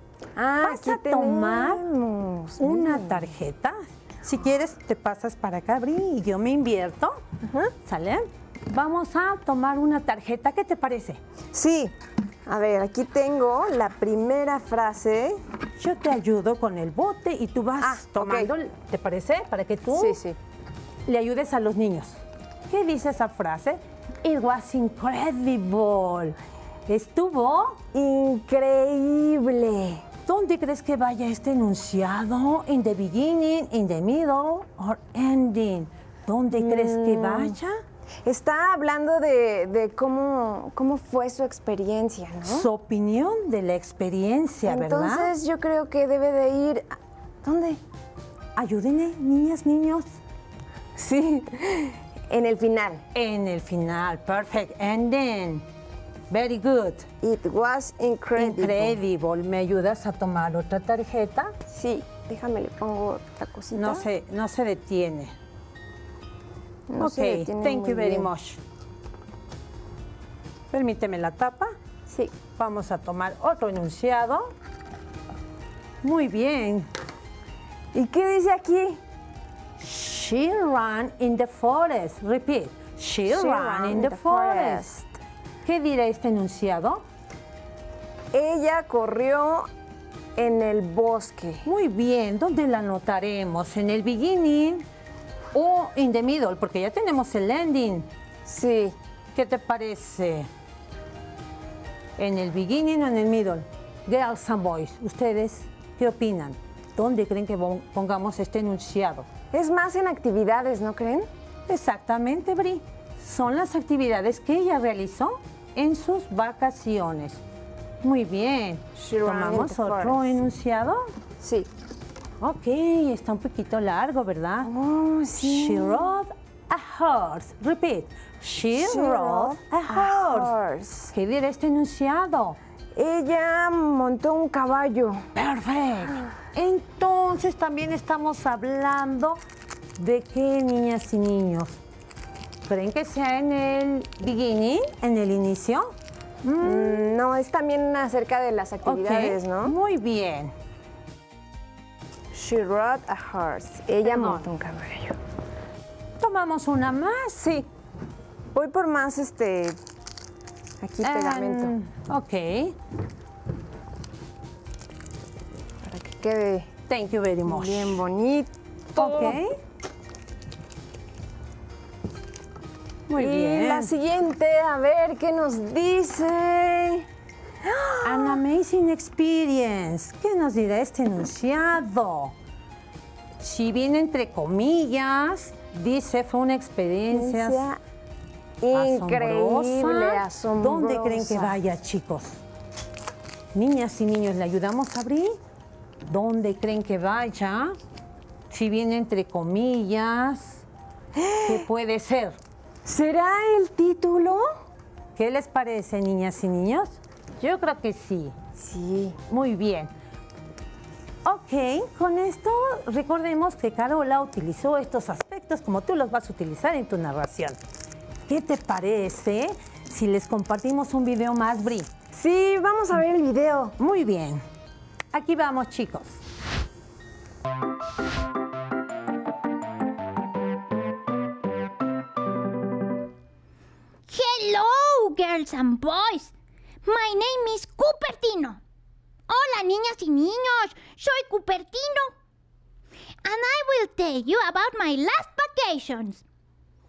ah, Vas aquí a tomar tenemos. una tarjeta. Si quieres, te pasas para acá, Bri, y yo me invierto. ¿Sale? Vamos a tomar una tarjeta. ¿Qué te parece? Sí. A ver, aquí tengo la primera frase. Yo te ayudo con el bote y tú vas Ah, tomando. ¿te parece? Para que tú Sí, sí. le ayudes a los niños. ¿Qué dice esa frase? It was incredible. Estuvo. Increíble. ¿Dónde crees que vaya este enunciado? ¿In the beginning, in the middle or ending? ¿Dónde crees que Mm. vaya? Está hablando de, de cómo, cómo fue su experiencia, ¿no? Su opinión de la experiencia, ¿verdad? Entonces yo creo que debe de ir. a- ¿Dónde? Ayúdenme, niñas, niños. Sí. En el final. En el final, perfect ending. Very good. It was incredible. Incredible. ¿Me ayudas a tomar otra tarjeta? Sí. Déjame le pongo la cosita. No se, no se detiene. No ok, thank you very bien. much. Permíteme la tapa. Sí. Vamos a tomar otro enunciado. Muy bien. ¿Y qué dice aquí? She ran in the forest. Repeat. She, She ran, in the, forest. ¿Qué dirá este enunciado? Ella corrió en el bosque. Muy bien, ¿dónde la anotaremos? ¿En el beginning o in the middle? Porque ya tenemos el ending. Sí. ¿Qué te parece? ¿En el beginning o en el middle? Girls and boys, ¿ustedes qué opinan? ¿Dónde creen que pon- pongamos este enunciado? Es más en actividades, ¿no creen? Exactamente, Bri. Son las actividades que ella realizó en sus vacaciones. Muy bien. She ran in ¿Tomamos the otro forest. enunciado? Sí. Ok, está un poquito largo, ¿verdad? Oh, sí. She rode a horse. Repeat. She, She rode a horse. horse. ¿Qué dirá este enunciado? Ella montó un caballo. Perfecto. Entonces también estamos hablando de qué niñas y niños. ¿Creen que sea en el beginning, en el inicio? Mm, No, es también acerca de las actividades, Ok, ¿no? Muy bien. She rode a horse. Ella montó un caballo. Tomamos una más. Sí. Voy por más este. Aquí pegamento. Em, ok. Para que quede Thank you very much. bien bonito. Ok. Muy y bien. la siguiente, a ver qué nos dice. An amazing experience. ¿Qué nos dirá este enunciado? Si bien entre comillas, dice fue una experiencia increíble, asombrosa. ¿Dónde creen que vaya, chicos? Niñas y niños, ¿le ayudamos a abrir? ¿Dónde creen que vaya? Si viene entre comillas, ¿qué puede ser? ¿Será el título? ¿Qué les parece, niñas y niños? Yo creo que sí. Sí. Muy bien. Ok, con esto recordemos que Carola utilizó estos aspectos como tú los vas a utilizar en tu narración. ¿Qué te parece si les compartimos un video más, Bri? Sí, vamos a ver el video. Muy bien. Aquí vamos, chicos. Hello, girls and boys. My name is Cupertino. Hola, niñas y niños. Soy Cupertino. And I will tell you about my last vacations.